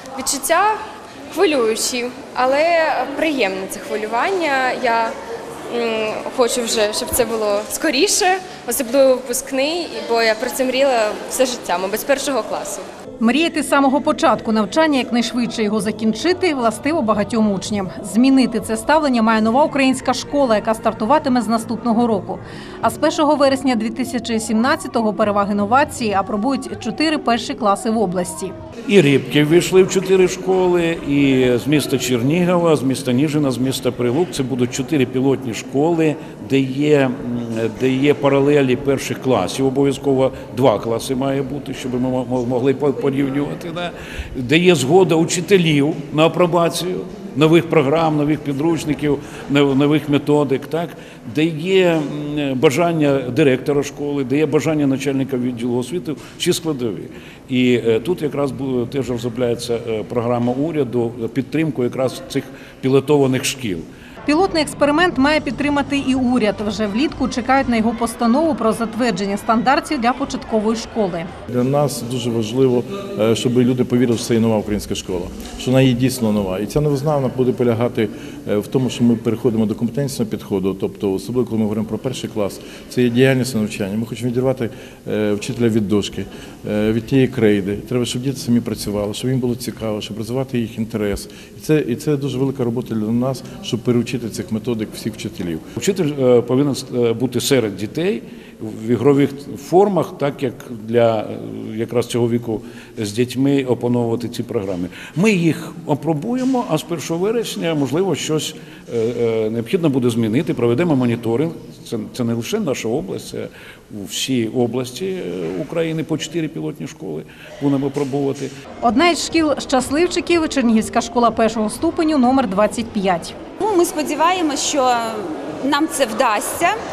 Відчуття хвилюючі, але приємне це хвилювання. Я хочу вже, щоб це було скоріше, особливо випускний, бо я про це мріяла все життя, мабуть, з першого класу. Мріяти з самого початку навчання якнайшвидше його закінчити властиво багатьом учням. Змінити це ставлення має нова українська школа, яка стартуватиме з наступного року. А з 1 вересня 2017-го переваги новації апробують чотири перші класи в області. І Рібки війшли в чотири школи, і з міста Чернігова, з міста Ніжина, з міста Прилук. Це будуть чотири пілотні школи, де є, де є паралелі перших класів. Обов'язково два класи має бути, щоб ми мо- мо- могли по- порівнювати. Да? Де є згода учителів на апробацію. Нових програм, нових підручників, нових методик, так де є бажання директора школи, де є бажання начальника відділу освіти, всі складові. І е, тут якраз теж розробляється е, програма уряду е, підтримку якраз цих пілотованих шкіл. Пілотний експеримент має підтримати і уряд. Вже влітку чекають на його постанову про затвердження стандартів для початкової школи. Для нас дуже важливо, е, щоб люди повірили, що це є нова українська школа, що вона є дійсно нова. І ця новизна буде полягати е, в тому, що ми переходимо до компетенційного підходу, тобто, особливо коли ми говоримо про перший клас, це є діяльність навчання. Ми хочемо відірвати е, вчителя від дошки, від тієї крейди. Треба, щоб діти самі працювали, щоб їм було цікаво, щоб розвивати їх інтерес. І це, і це дуже велика робота для нас, щоб переучити цих методик всіх вчителів. Вчитель е, повинен е, бути серед дітей в ігрових формах, так як для е, якраз цього віку з дітьми опановувати ці програми. Ми їх опробуємо, а з 1 вересня можливо щось необхідно буде змінити. Проведемо моніторинг. Це, це не лише наша область, це у всій області України по чотири пілотні школи будемо пробувати. Одна із шкіл щасливчиків Чернігівська школа першого ступеню номер 25. Ми сподіваємося, що нам це вдасться,